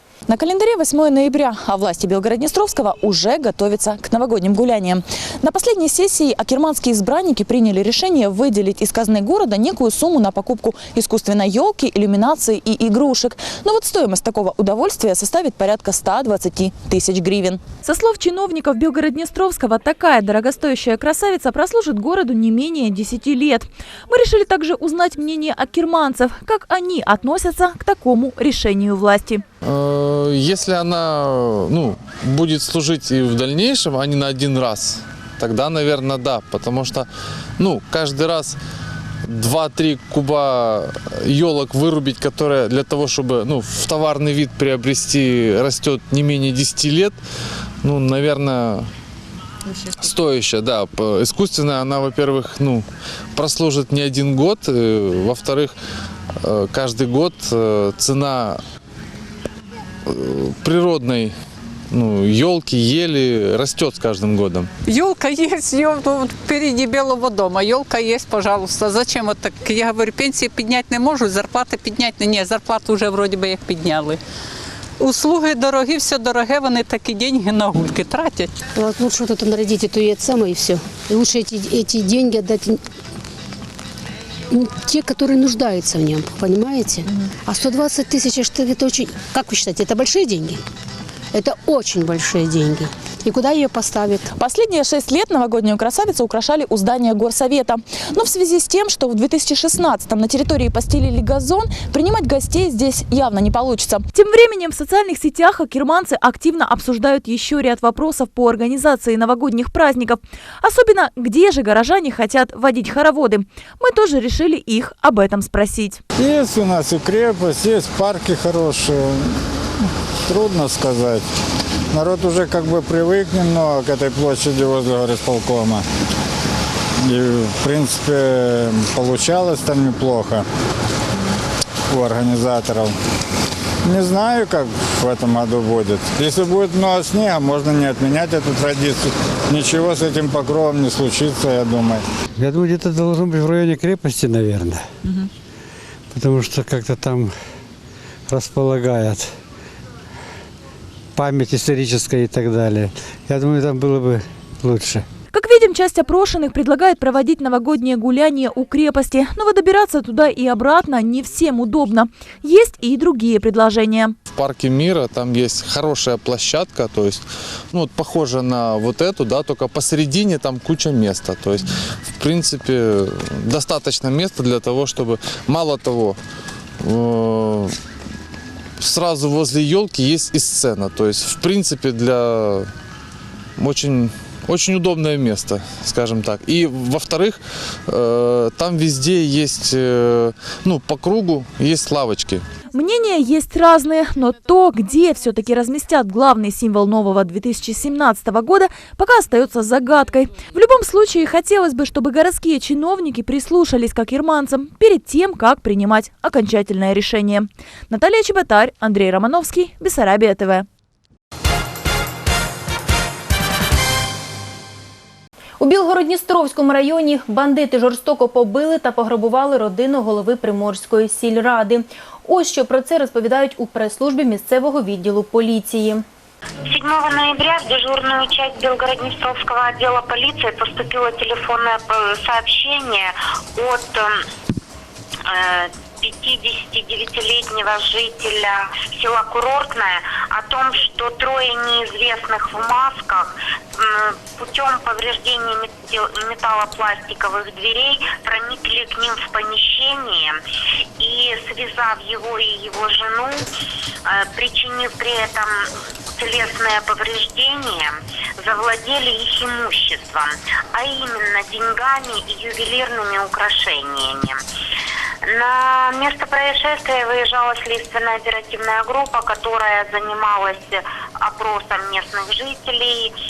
На календаре 8 ноября, а власти Белгород-Днестровского уже готовятся к новогодним гуляниям. На последней сессии акерманские избранники приняли решение выделить из казны города некую сумму на покупку искусственной елки, иллюминации и игрушек. Но вот стоимость такого удовольствия составит порядка 120 тысяч гривен. Со слов чиновников Белгород-Днестровского, такая дорогостоящая красавица прослужит городу не менее 10 лет. Мы решили также узнать мнение акерманцев, как они относятся к такому решению власти. Э, Если она ну, будет служить и в дальнейшем, а не на один раз, тогда, наверное, да. Потому что ну, каждый раз 2-3 куба елок вырубить, которые для того, чтобы ну, в товарный вид приобрести, растет не менее 10 лет, ну, наверное, стоящая, да. Искусственная она, во-первых, ну, прослужит не один год, э, во-вторых, э, каждый год цена природной ну, елки, ели растет с каждым годом. Елка есть, елка впереди Белого дома. Елка есть, пожалуйста. Зачем это? так? Я говорю, пенсии поднять не можу, зарплати підняти. Ні, зарплату вже вроді би як підняли. Услуги дорогі, все дороге, вони такі деньги на гульки тратять. Лучше тут народити то є яйцам і все. Лучше эти, эти деньги отдать те, которые нуждаются в нем, понимаете? А 120 тысяч, это, это очень... Как вы считаете, это большие деньги? Это очень большие деньги. И куда ее поставят? Последние шесть лет новогоднюю красавицу украшали у здания горсовета. Но в связи с тем, что в 2016 на территории постелили газон, принимать гостей здесь явно не получится. Тем временем в социальных сетях акерманцы активно обсуждают еще ряд вопросов по организации новогодних праздников. Особенно, где же горожане хотят водить хороводы. Мы тоже решили их об этом спросить. Есть у нас и крепость, есть парки хорошие. Трудно сказать. Народ уже как бы привык немного к этой площади возле горисполкома. И, в принципе, получалось там неплохо у организаторов. Не знаю, как в этом году будет. Если будет много снега, можно не отменять эту традицию. Ничего с этим покровом не случится, я думаю. Я думаю, где-то должно быть в районе крепости, наверное. Потому что как-то там располагает память историческая и так далее. Я думаю, там было бы лучше. Как видим, часть опрошенных предлагает проводить новогодние гуляния у крепости. Но вот добираться туда и обратно не всем удобно. Есть и другие предложения. В парке мира там есть хорошая площадка, то есть, ну, вот похожа на вот эту, да, только посередине там куча места. То есть, в принципе, достаточно места для того, чтобы, мало того, э, сразу возле елки есть и сцена. То есть, в принципе, для очень очень удобное место, скажем так. И во-вторых, э, там везде есть, э, ну, по кругу есть лавочки. Мнения есть разные, но то, где все-таки разместят главный символ нового 2017 года, пока остается загадкой. В случае, хотелось бы, чтобы городские чиновники прислушались к акерманцам перед тем, как принимать окончательное решение. Наталья Чеботарь, Андрей Романовский, Бессарабия ТВ. У Білгород-Дністровському районі бандити жорстоко побили та пограбували родину голови Приморської сільради. Ось що про це розповідають у прес-службі місцевого відділу поліції. 7 ноября в дежурную часть Белгород-Днестровского отдела полиции поступило телефонное э, сообщение от э, 59-летнего жителя села Курортное о том, что трое неизвестных в масках путем повреждения металлопластиковых дверей проникли к ним в помещение и, связав его и его жену, э, причинив при этом телесное повреждение, завладели их имуществом, а именно деньгами и ювелирными украшениями. На место происшествия выезжала следственная оперативная группа, которая занималась опросом местных жителей